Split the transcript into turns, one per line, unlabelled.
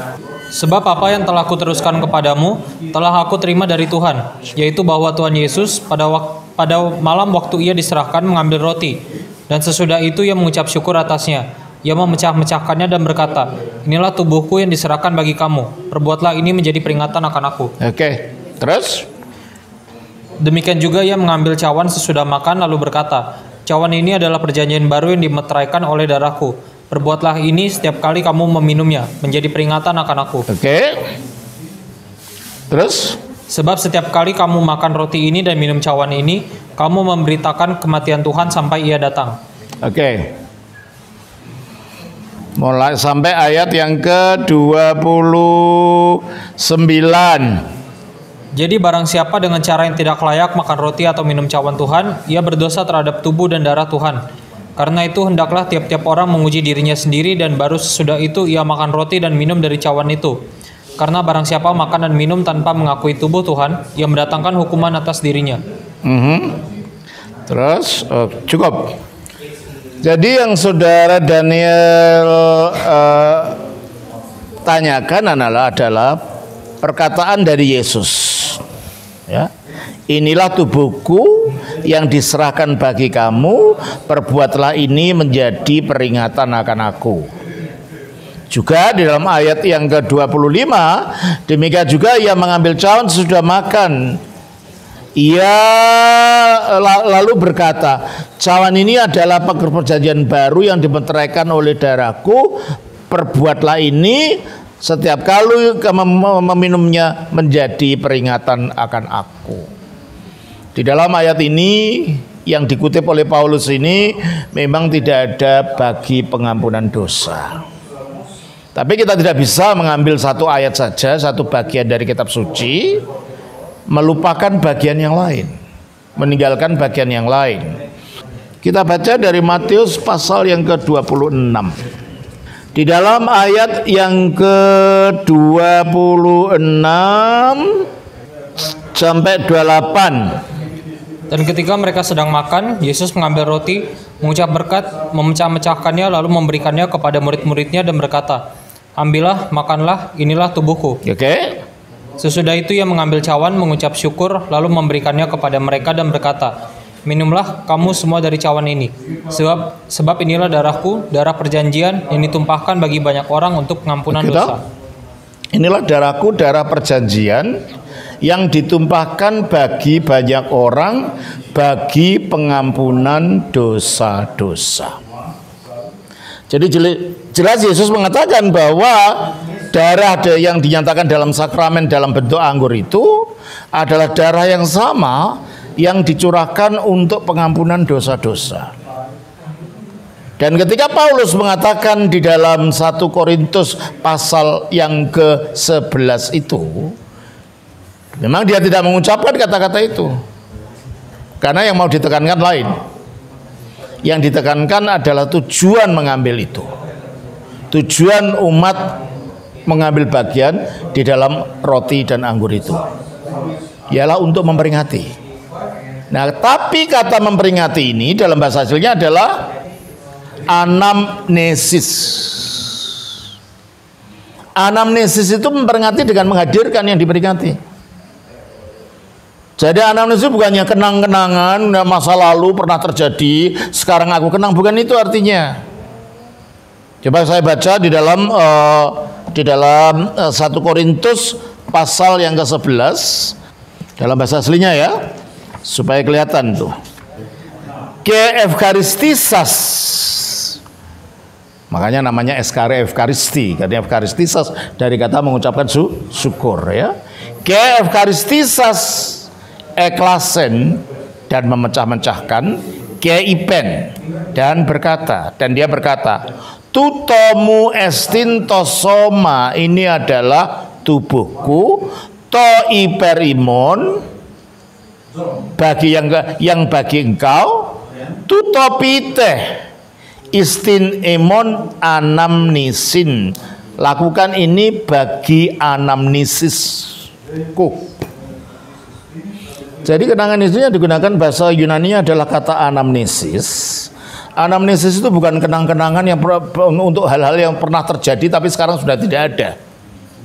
Sebab apa yang telah kuteruskan kepadamu telah aku terima dari Tuhan, yaitu bahwa Tuhan Yesus pada pada malam waktu ia diserahkan mengambil roti, dan sesudah itu ia mengucap syukur atasnya. Ia memecah-mecahkannya dan berkata, Inilah tubuhku yang diserahkan bagi kamu. Perbuatlah ini menjadi peringatan akan aku.
Oke, terus?
Demikian juga ia mengambil cawan sesudah makan lalu berkata, Cawan ini adalah perjanjian baru yang dimeteraikan oleh darahku Perbuatlah ini setiap kali kamu meminumnya, menjadi peringatan akan aku.
Oke. Okay. Terus?
Sebab setiap kali kamu makan roti ini dan minum cawan ini, kamu memberitakan kematian Tuhan sampai ia datang.
Oke. Okay. Mulai sampai ayat yang ke-29.
Jadi barang siapa dengan cara yang tidak layak makan roti atau minum cawan Tuhan, ia berdosa terhadap tubuh dan darah Tuhan. Karena itu hendaklah tiap-tiap orang menguji dirinya sendiri dan baru sesudah itu ia makan roti dan minum dari cawan itu. Karena barang siapa makan dan minum tanpa mengakui tubuh Tuhan, ia mendatangkan hukuman atas dirinya.
Mm -hmm. Terus oh, cukup. Jadi yang saudara Daniel uh, tanyakan adalah adalah perkataan dari Yesus. Ya. Inilah tubuhku yang diserahkan bagi kamu, perbuatlah ini menjadi peringatan akan aku. Juga di dalam ayat yang ke-25, demikian juga ia mengambil cawan sudah makan. Ia lalu berkata, cawan ini adalah perjanjian baru yang dimeteraikan oleh darahku, perbuatlah ini setiap kali meminumnya menjadi peringatan akan aku. Di dalam ayat ini yang dikutip oleh Paulus ini memang tidak ada bagi pengampunan dosa. Tapi kita tidak bisa mengambil satu ayat saja, satu bagian dari kitab suci, melupakan bagian yang lain, meninggalkan bagian yang lain. Kita baca dari Matius pasal yang ke-26. Di dalam ayat yang ke-26 sampai 28
dan ketika mereka sedang makan, Yesus mengambil roti, mengucap berkat, memecah-mecahkannya lalu memberikannya kepada murid-muridnya dan berkata, Ambillah, makanlah, inilah tubuhku.
Oke. Okay.
Sesudah itu ia mengambil cawan, mengucap syukur, lalu memberikannya kepada mereka dan berkata, Minumlah kamu semua dari cawan ini, sebab sebab inilah darahku, darah perjanjian yang ditumpahkan bagi banyak orang untuk pengampunan dosa.
Inilah darahku, darah perjanjian yang ditumpahkan bagi banyak orang bagi pengampunan dosa-dosa. Jadi jelas Yesus mengatakan bahwa darah yang dinyatakan dalam sakramen dalam bentuk anggur itu adalah darah yang sama yang dicurahkan untuk pengampunan dosa-dosa. Dan ketika Paulus mengatakan di dalam 1 Korintus pasal yang ke-11 itu, memang dia tidak mengucapkan kata-kata itu. Karena yang mau ditekankan lain. Yang ditekankan adalah tujuan mengambil itu. Tujuan umat mengambil bagian di dalam roti dan anggur itu. Ialah untuk memperingati. Nah, tapi kata memperingati ini dalam bahasa aslinya adalah anamnesis. Anamnesis itu memperingati dengan menghadirkan yang diperingati. Jadi anamnesis bukannya kenang-kenangan masa lalu pernah terjadi, sekarang aku kenang bukan itu artinya. Coba saya baca di dalam uh, di dalam uh, eh, 1 Korintus pasal yang ke-11 dalam bahasa aslinya ya supaya kelihatan tuh. Ke Evkaristisas Makanya namanya eskare Evkaristi, karena Evkaristisas dari kata mengucapkan su syukur ya. Ke Evkaristisas eklasen dan memecah-mecahkan keipen dan berkata dan dia berkata tutomu estintosoma ini adalah tubuhku. To iperimon bagi yang yang bagi engkau tutopite istin emon anamnisin lakukan ini bagi anamnisisku jadi kenangan itu yang digunakan bahasa Yunani adalah kata anamnesis. Anamnesis itu bukan kenang-kenangan yang untuk hal-hal yang pernah terjadi tapi sekarang sudah tidak ada.